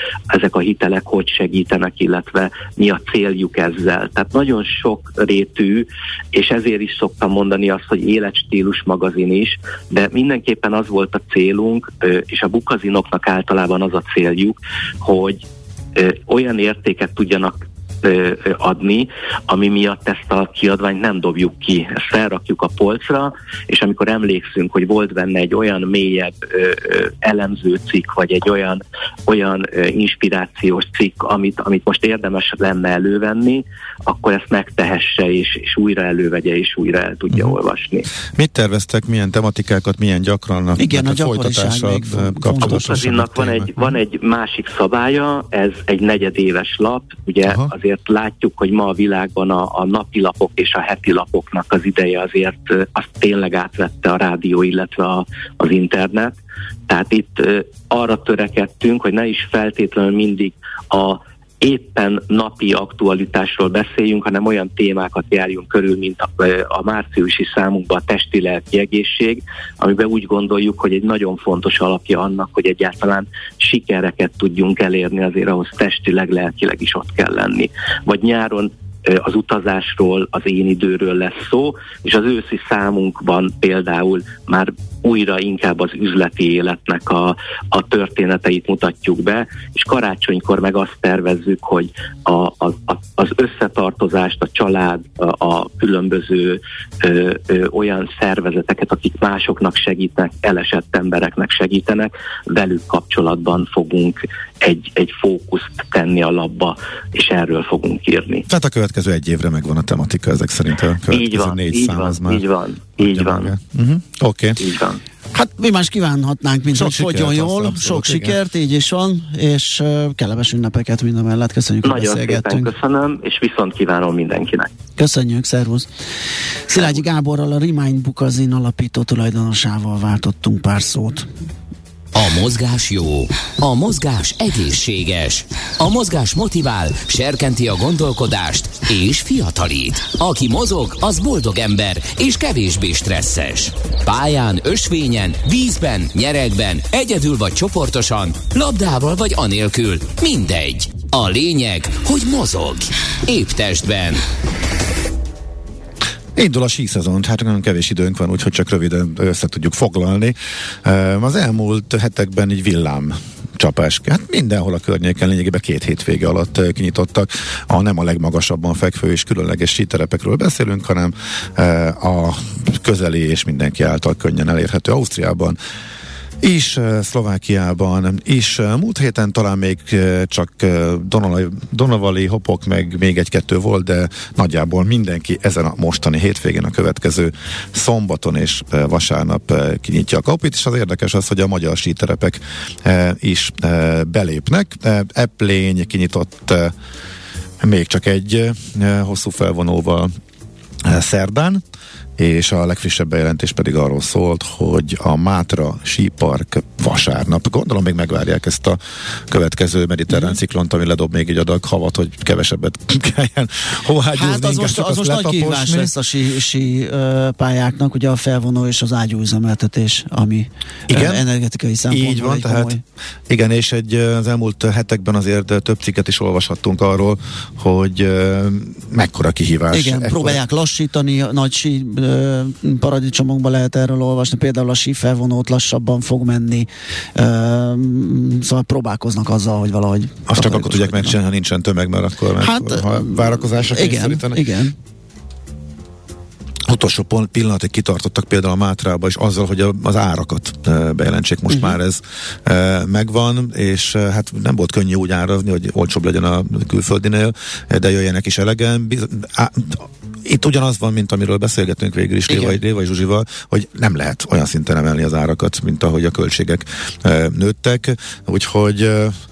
ezek a hitelek hogy segítenek, illetve mi a céljuk ezzel. Tehát nagyon sok rétű, és ezért is szoktam mondani azt, hogy életstílus magazin is, de mindenképpen az volt a célunk, és a bukazinoknak általában az a céljuk, hogy olyan értéket tudjanak adni, ami miatt ezt a kiadványt nem dobjuk ki. Ezt felrakjuk a polcra, és amikor emlékszünk, hogy volt benne egy olyan mélyebb elemző cikk, vagy egy olyan, olyan inspirációs cikk, amit, amit most érdemes lenne elővenni, akkor ezt megtehesse, és, és újra elővegye, és újra el tudja uh-huh. olvasni. Mit terveztek, milyen tematikákat, milyen gyakran? Igen, a folytatással kapcsolatosan. van egy, van egy másik szabálya, ez egy negyedéves lap, ugye Aha. azért azért látjuk, hogy ma a világban a, a napilapok és a heti lapoknak az ideje azért azt tényleg átvette a rádió, illetve a, az internet. Tehát itt arra törekedtünk, hogy ne is feltétlenül mindig a éppen napi aktualitásról beszéljünk, hanem olyan témákat járjunk körül, mint a, a márciusi számunkban a testi-lelki egészség, amiben úgy gondoljuk, hogy egy nagyon fontos alapja annak, hogy egyáltalán sikereket tudjunk elérni, azért ahhoz testileg, lelkileg is ott kell lenni. Vagy nyáron az utazásról, az én időről lesz szó, és az őszi számunkban például már újra inkább az üzleti életnek a, a történeteit mutatjuk be, és karácsonykor meg azt tervezzük, hogy a, a, a, az összetartozást, a család, a, a különböző ö, ö, olyan szervezeteket, akik másoknak segítnek, elesett embereknek segítenek, velük kapcsolatban fogunk egy, egy fókuszt tenni a labba, és erről fogunk írni. Tehát a következő egy évre megvan a tematika ezek szerint a következő így van, négy így szám van, már. Így van, így van. Uh-huh. Oké. Okay. Így van. Hát mi más kívánhatnánk, mint sok hogy fogjon jól, abszolút, sok igen. sikert, így is van, és uh, kellemes ünnepeket minden mellett. Köszönjük, hogy beszélgettünk. Szépen köszönöm, és viszont kívánom mindenkinek. Köszönjük, szervusz. Szilágyi Gáborral, a Remind Bukazin alapító tulajdonosával váltottunk pár szót. A mozgás jó, a mozgás egészséges, a mozgás motivál, serkenti a gondolkodást és fiatalít. Aki mozog, az boldog ember és kevésbé stresszes. Pályán, ösvényen, vízben, nyeregben, egyedül vagy csoportosan, labdával vagy anélkül, mindegy. A lényeg, hogy mozog. Épp testben. Indul a síszezon, hát nagyon kevés időnk van, úgyhogy csak röviden össze tudjuk foglalni. Az elmúlt hetekben egy villám csapás. Hát mindenhol a környéken lényegében két hétvége alatt kinyitottak. A nem a legmagasabban fekvő és különleges síterepekről beszélünk, hanem a közeli és mindenki által könnyen elérhető Ausztriában is Szlovákiában is. Múlt héten talán még csak Donavali hopok, meg még egy-kettő volt, de nagyjából mindenki ezen a mostani hétvégén a következő szombaton és vasárnap kinyitja a kapit, és az érdekes az, hogy a magyar síterepek is belépnek. Eplény kinyitott még csak egy hosszú felvonóval szerdán, és a legfrissebb bejelentés pedig arról szólt, hogy a Mátra sípark vasárnap, gondolom még megvárják ezt a következő mediterrán mm. ciklont, ami ledob még egy adag havat, hogy kevesebbet kelljen hovágyúzni. Hát az most, az most nagy kihívás lesz a sí, sí pályáknak, ugye a felvonó és az ágyúüzemeltetés, ami igen? energetikai szempontból Így van, tehát komoly. igen, és egy, az elmúlt hetekben azért több cikket is olvashattunk arról, hogy mekkora kihívás. Igen, ekkora. próbálják lassítani a nagy sí paradicsomokban lehet erről olvasni, például a sífelvonót lassabban fog menni, szóval próbálkoznak azzal, hogy valahogy... Azt csak akkor tudják megcsinálni, ha nincsen tömeg, mert akkor hát, ha várakozásra igen, igen utolsó pont, pillanatig kitartottak például a Mátrába is azzal, hogy az árakat bejelentsék. Most uh-huh. már ez megvan, és hát nem volt könnyű úgy árazni, hogy olcsóbb legyen a külföldinél, de jöjjenek is elegen. Itt ugyanaz van, mint amiről beszélgetünk végül is Lévai, Lévai Zsuzsival, hogy nem lehet olyan szinten emelni az árakat, mint ahogy a költségek e, nőttek, úgyhogy e,